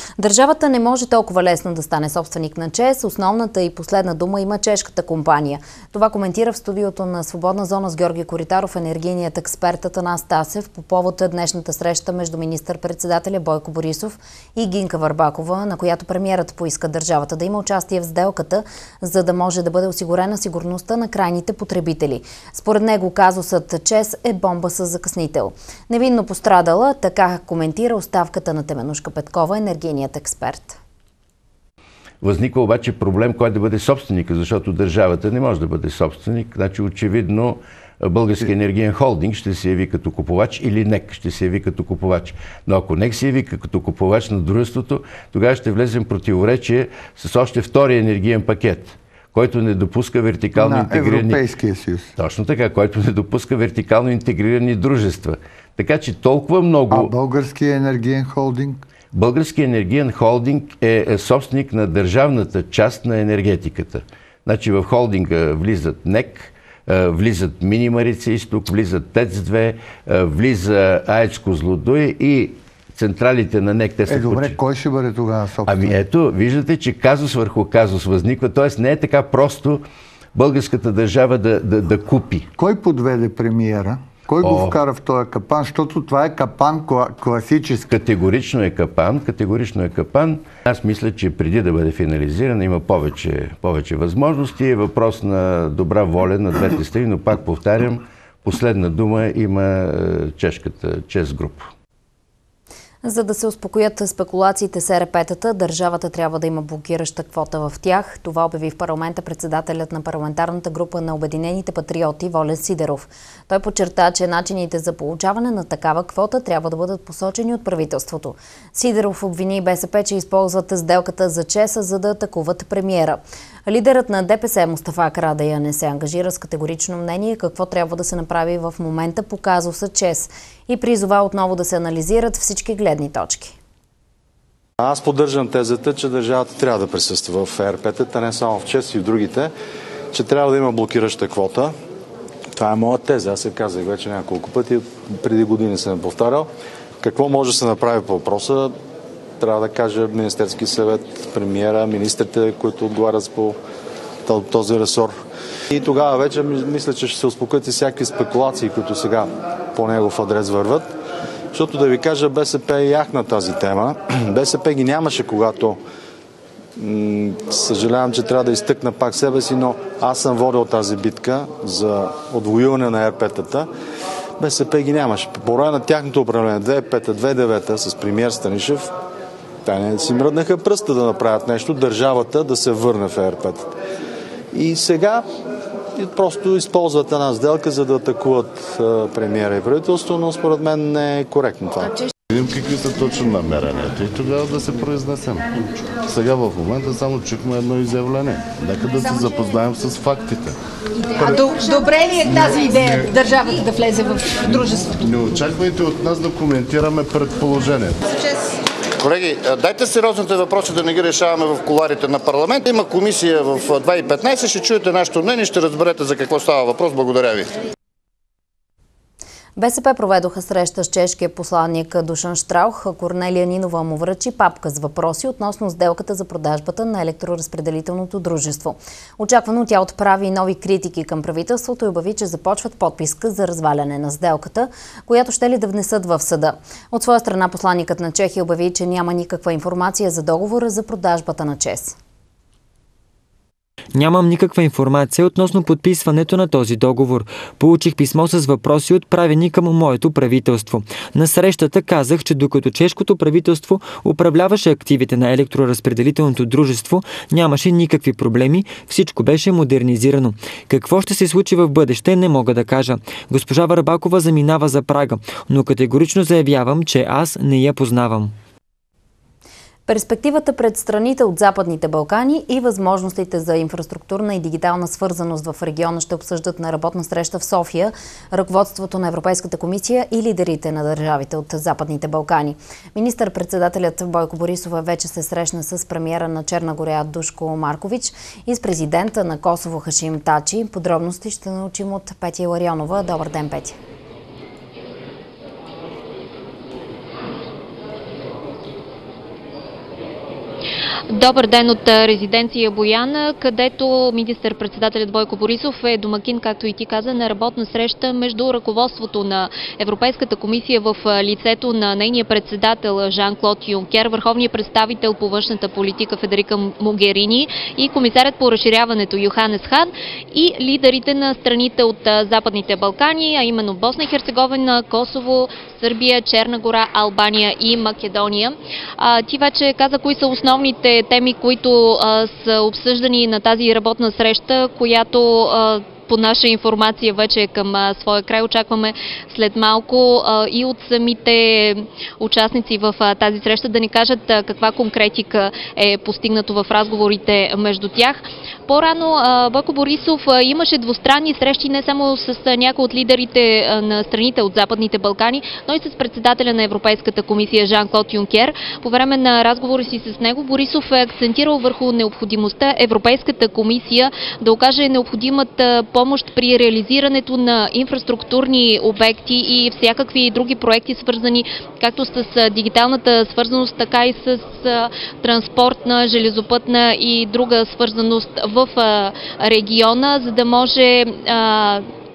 Държавата не може толкова лесно да стане собственик на ЧЕС. Основната и последна дума има чешката компания. Това коментира в студиото на Свободна зона с Георги Коритаров енергийният експерт Атанас Тасев по повод днешната среща между министър-председателя Бойко Борисов и Гинка Върбакова, на която премиерът поиска държавата да има участие в сделката, за да може да бъде осигурена сигурността на крайните потребители. Според него казусът ЧЕС е бомба с закъснител. Невинно пострадала, така коментира оставката на Теменушка Петкова, енергийният експерт. Възниква обаче проблем, кой да бъде собственика, защото държавата не може да бъде собственик. Значи очевидно Български енергиен холдинг ще се яви като купувач или НЕК ще се яви като купувач. Но ако НЕК се яви като купувач на дружеството, тогава ще влезем в противоречие с още втория енергиен пакет който не допуска вертикално на интегрирани... Европейския съюз. Точно така, който не допуска вертикално интегрирани дружества. Така че толкова много... А Българския енергиен холдинг? Български енергиен холдинг е собственик на държавната част на енергетиката. Значи в холдинга влизат НЕК, влизат Мини Марица Изток, влизат ТЕЦ-2, влиза АЕЦ Козлодуй и централите на НЕК. Те са е, добре, почи... кой ще бъде тогава собственик? Ами ето, виждате, че казус върху казус възниква. Т.е. не е така просто българската държава да, да, да купи. Кой подведе премиера? Кой О, го вкара в този капан? Защото това е капан класически. Категорично е капан, категорично е капан. Аз мисля, че преди да бъде финализиран има повече, повече възможности. Е въпрос на добра воля на двете страни, но пак повтарям, последна дума има е, чешката Чес Груп. За да се успокоят спекулациите с РП-тата, държавата трябва да има блокираща квота в тях. Това обяви в парламента председателят на парламентарната група на Обединените патриоти Волен Сидеров. Той подчерта, че начините за получаване на такава квота трябва да бъдат посочени от правителството. Сидеров обвини БСП, че използват сделката за чеса, за да атакуват премиера. Лидерът на ДПС Мустафа Карадая не се ангажира с категорично мнение какво трябва да се направи в момента по казуса ЧЕС и призова отново да се анализират всички гледни точки. Аз поддържам тезата, че държавата трябва да присъства в ЕРП-тата, не само в ЧЕС и в другите, че трябва да има блокираща квота. Това е моя теза. Аз се казах вече няколко пъти, преди години съм повтарял. Какво може да се направи по въпроса? Трябва да кажа Министерски съвет, премиера, министрите, които отговарят по този ресор. И тогава вече мисля, че ще се успокоят и всякакви спекулации, които сега по негов адрес върват. Защото да ви кажа, БСП е яхна тази тема. БСП ги нямаше, когато съжалявам, че трябва да изтъкна пак себе си, но аз съм водил тази битка за отвоюване на РП-тата. БСП ги нямаше. По време на тяхното управление 2005-2009 с премьер Станишев те не си мръднаха пръста да направят нещо, държавата да се върне в ЕРП. И сега просто използват една сделка, за да атакуват премиера и правителство, но според мен не е коректно това. Видим какви са точно намеренията и тогава да се произнесем. Сега в момента само чухме едно изявление. Нека да се запознаем с фактите. А добре ли е тази идея държавата да влезе в дружеството? Не очаквайте от нас да коментираме предположението. Колеги, дайте сериозните въпроси да не ги решаваме в коларите на парламента. Има комисия в 2015, ще чуете нашето мнение, ще разберете за какво става въпрос. Благодаря ви. БСП проведоха среща с чешкия посланник Душан Штраух. Корнелия Нинова му връчи папка с въпроси относно сделката за продажбата на електроразпределителното дружество. Очаквано тя отправи нови критики към правителството и обяви, че започват подписка за разваляне на сделката, която ще ли да внесат в съда. От своя страна посланникът на Чехия обяви, че няма никаква информация за договора за продажбата на ЧЕС. Нямам никаква информация относно подписването на този договор. Получих писмо с въпроси отправени към моето правителство. На срещата казах, че докато чешкото правителство управляваше активите на електроразпределителното дружество, нямаше никакви проблеми, всичко беше модернизирано. Какво ще се случи в бъдеще, не мога да кажа. Госпожа Варбакова заминава за Прага, но категорично заявявам, че аз не я познавам. Перспективата пред страните от Западните Балкани и възможностите за инфраструктурна и дигитална свързаност в региона ще обсъждат на работна среща в София ръководството на Европейската комисия и лидерите на държавите от Западните Балкани. Министър-председателят Бойко Борисов вече се срещна с премиера на Черна горя Душко Маркович и с президента на Косово Хашим Тачи. Подробности ще научим от Петя Ларионова. Добър ден, Петя! Добър ден от резиденция Бояна, където министър-председателят Бойко Борисов е домакин, както и ти каза, на работна среща между ръководството на Европейската комисия в лицето на нейния председател Жан-Клод Юнкер, върховният представител по външната политика Федерика Могерини и комисарят по разширяването Йоханес Хан и лидерите на страните от Западните Балкани, а именно Босна и Херцеговина, Косово, Сърбия, Черна гора, Албания и Македония. Ти вече каза кои са основните теми, които са обсъждани на тази работна среща, която по наша информация вече е към своя край. Очакваме след малко и от самите участници в тази среща да ни кажат каква конкретика е постигнато в разговорите между тях. По-рано Бойко Борисов имаше двустранни срещи не само с някои от лидерите на страните от Западните Балкани, но и с председателя на Европейската комисия Жан-Клод Юнкер. По време на разговори си с него Борисов е акцентирал върху необходимостта Европейската комисия да окаже необходимата помощ при реализирането на инфраструктурни обекти и всякакви други проекти, свързани както с дигиталната свързаност, така и с транспортна, железопътна и друга свързаност в региона, за да може